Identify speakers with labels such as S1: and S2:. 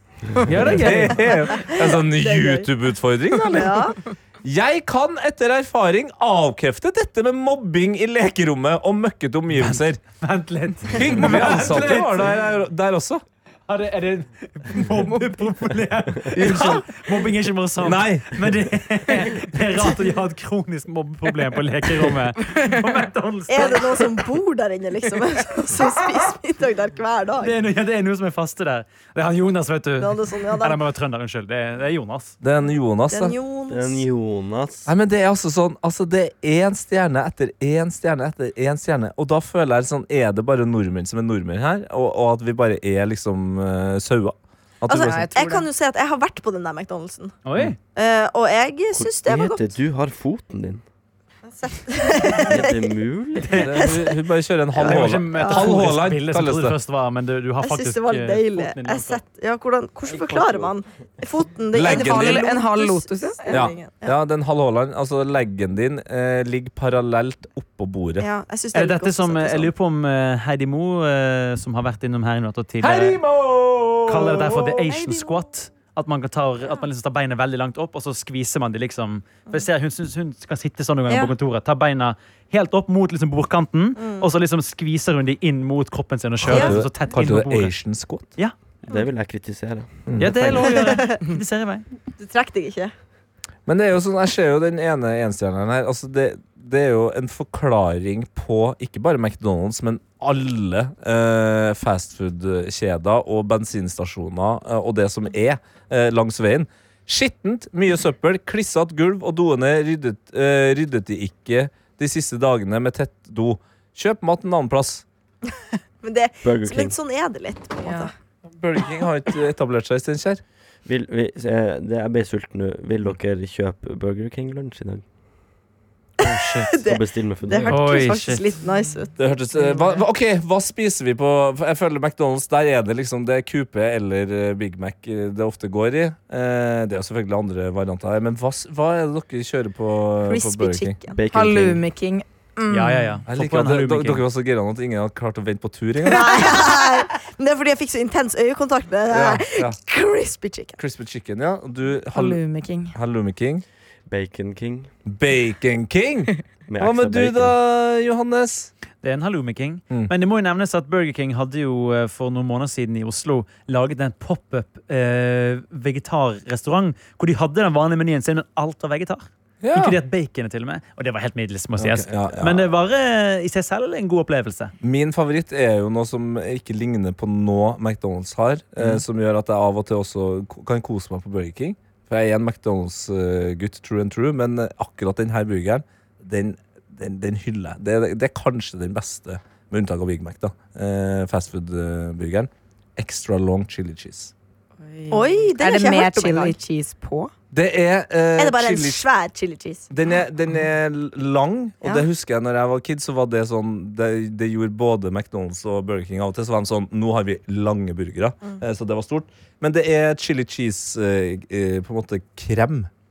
S1: Ja, det er gøy.
S2: Det er en sånn YouTube-utfordring. da, eller?
S3: Ja.
S2: Jeg kan etter erfaring avkrefte dette med mobbing i lekerommet og møkkete omgivelser.
S1: Vent litt.
S2: Hyggelige ansatte var der, der også.
S1: Er det, er det mobbepopulært? Ja, mobbing er ikke morsomt.
S2: Nei.
S1: Men det er, det er rart at de har et kronisk mobbeproblem på lekerommet. På McDonald's.
S3: Er det noen som bor der inne, liksom? Som spiser middag der hver dag?
S1: Det er, noe, ja, det er noe som er faste der. Det er han Jonas, vet du.
S3: Ja, det er sånn, ja,
S1: Eller
S3: der.
S1: han må være trønder, unnskyld. Det er, det er Jonas.
S2: Den Jonas, da.
S3: Den Jonas.
S4: Den Jonas.
S2: Nei, men Det er altså sånn, altså det er én stjerne etter én stjerne etter én stjerne. Og da føler jeg sånn, er det bare nordmenn som er nordmenn her? Og, og at vi bare er liksom uh, sauer? At du
S3: Altså,
S2: bare
S5: Nei,
S2: sånn,
S5: jeg tror
S3: jeg kan
S5: det.
S3: jo si at jeg har vært på den der McDonald'sen,
S1: Oi.
S2: Mm.
S3: Eh, og jeg syns det var
S4: Hvor
S3: godt.
S4: er det du har foten din?
S3: Sett.
S4: Er det mulig?
S2: det, hun, hun bare kjører en halv
S1: Det var ikke
S2: Haaland. Halv
S1: metaforisk
S2: Haaland,
S1: bilde som
S2: kalles
S1: trodde
S2: det.
S1: det først var, men du, du har
S3: Jeg syns
S1: faktisk
S3: det var
S1: eh,
S3: deilig.
S1: foten din
S3: Jeg
S1: også.
S3: sett, ja, hvordan, hvordan forklarer man foten? Det
S2: Leggen
S3: ene-
S2: din.
S5: En halv lotus, ja.
S2: Ja.
S3: Ja.
S2: ja, den halv Haaland, altså leggen din, eh, ligger parallelt oppå bordet.
S3: Ja, jeg synes det
S1: Er
S3: er
S1: det
S3: litt
S1: dette
S3: godt å
S1: som,
S3: sette
S1: Jeg
S3: sånn.
S1: lurer på om eh, Heidi Mo, eh, som har vært innom her i natt og tidligere,
S2: Herimo!
S1: kaller det derfor the
S3: Heidi
S1: Asian
S3: Mo.
S1: squat. At man, kan ta, at man liksom tar beina veldig langt opp, og så skviser man de liksom For jeg ser Hun, synes hun kan sitte sånn noen ganger
S3: Ja.
S1: på kontoret. Ta beina helt opp mot liksom bordkanten, og så liksom skviser hun de inn mot kroppen sin og kjører
S2: Kalte
S1: liksom
S2: du-
S1: så tett inn
S2: Kalte du
S1: mot
S2: det
S1: bordet.
S2: Asian squat?
S4: Det vil jeg kritisere.
S1: Ja, det er lov å gjøre. Kritiserer meg.
S3: sånn- Du trekk deg ikke.
S2: Men det er jo sånn, jeg ser jo den ene enstjerneren her. Altså det, det er jo en forklaring på ikke bare McDonald's, men alle eh, fastfood-kjeder og bensinstasjoner eh, og det som er eh, langs veien. Skittent, mye søppel, klissete gulv, og doene ryddet, eh, ryddet de ikke de siste dagene med tett do. Kjøp mat en annen plass.
S3: Men, det,
S4: Burger
S3: men
S4: King.
S3: sånn er det litt. På en måte.
S2: Burger King har ikke etablert seg i Steinkjer.
S4: Vil, vi, se, det, jeg ble sulten nå. Vil dere kjøpe Burger King-lunsj i dag?
S3: Det-
S4: Og bestille med
S3: Det
S4: Foodora?
S1: Oi,
S3: hørtes faktisk
S1: shit.
S3: litt nice ut.
S2: Det hørtes eh, hva, hva- Ok, hva spiser vi på Jeg føler McDonald's, der er det liksom Det er QP eller eh, Big Mac eh, det ofte går i. Eh, Det er jo selvfølgelig andre varianter her, men hva, s- hva er det dere kjører på, på
S3: Crispy
S2: Burger King?
S3: chicken.
S4: Bacon King.
S5: Halloumi King
S1: Ja, ja, ja.
S2: Jeg
S1: Få
S2: liker
S1: på
S2: at
S1: den
S2: dere,
S1: Halloumi
S2: dere
S1: King.
S2: var så gira nå at ingen hadde klart å vente på tur engang.
S3: Nei, Men det er fordi jeg fikk så intens øyekontakt med det
S2: Ja,
S3: her.
S2: ja.
S3: Crispy chicken.
S2: Crispy chicken, ja. Og du, hall
S5: Halloumi King.
S2: Halloumi King.
S4: Bacon King.
S2: Bacon King!
S4: med
S2: Hva med
S4: ekstra
S2: du
S4: bacon.
S2: da, Johannes?
S1: Det er en Halloumi King.
S2: Mm.
S1: Men det må jo nevnes at Burger King hadde jo eh, for noen måneder siden i Oslo laget en pop-up eh, vegetarrestaurant hvor de hadde den vanlige menyen sin, men alt var vegetar.
S2: Ja.
S1: Inkludert baconet, til og med. Og det var helt middels, må sies.
S2: Ok, ja, ja.
S1: Men det var eh, i seg selv en god opplevelse.
S2: Min favoritt er jo noe som ikke ligner på noe McDonald's har, eh, som gjør at jeg av og til også ko- kan kose meg på Burger King. For jeg er en McDonald's-gutt, true and true, men eh, akkurat denne burgeren, den, den, den hyller jeg. Det, er- det er kanskje den beste, med unntak av Big Mac, da. Eh, Fastfood-burgeren. Extra long chili cheese.
S3: Oi, den har ikke
S5: er det
S3: jeg
S5: mer
S3: hørt om engang.
S5: chili cheese på?
S2: Det er, eh,
S3: Er det bare en
S2: chili
S3: svær chili cheese?
S2: Den er, den er lang, og
S3: Ja.
S2: det husker jeg når jeg var kid. Så var Det sånn Det, det gjorde både McDonald's og Burger King av og til. Så var de sånn Nå har vi lange burgere. Eh, Så det var stort. Men det er chili cheese eh, eh, På en måte krem.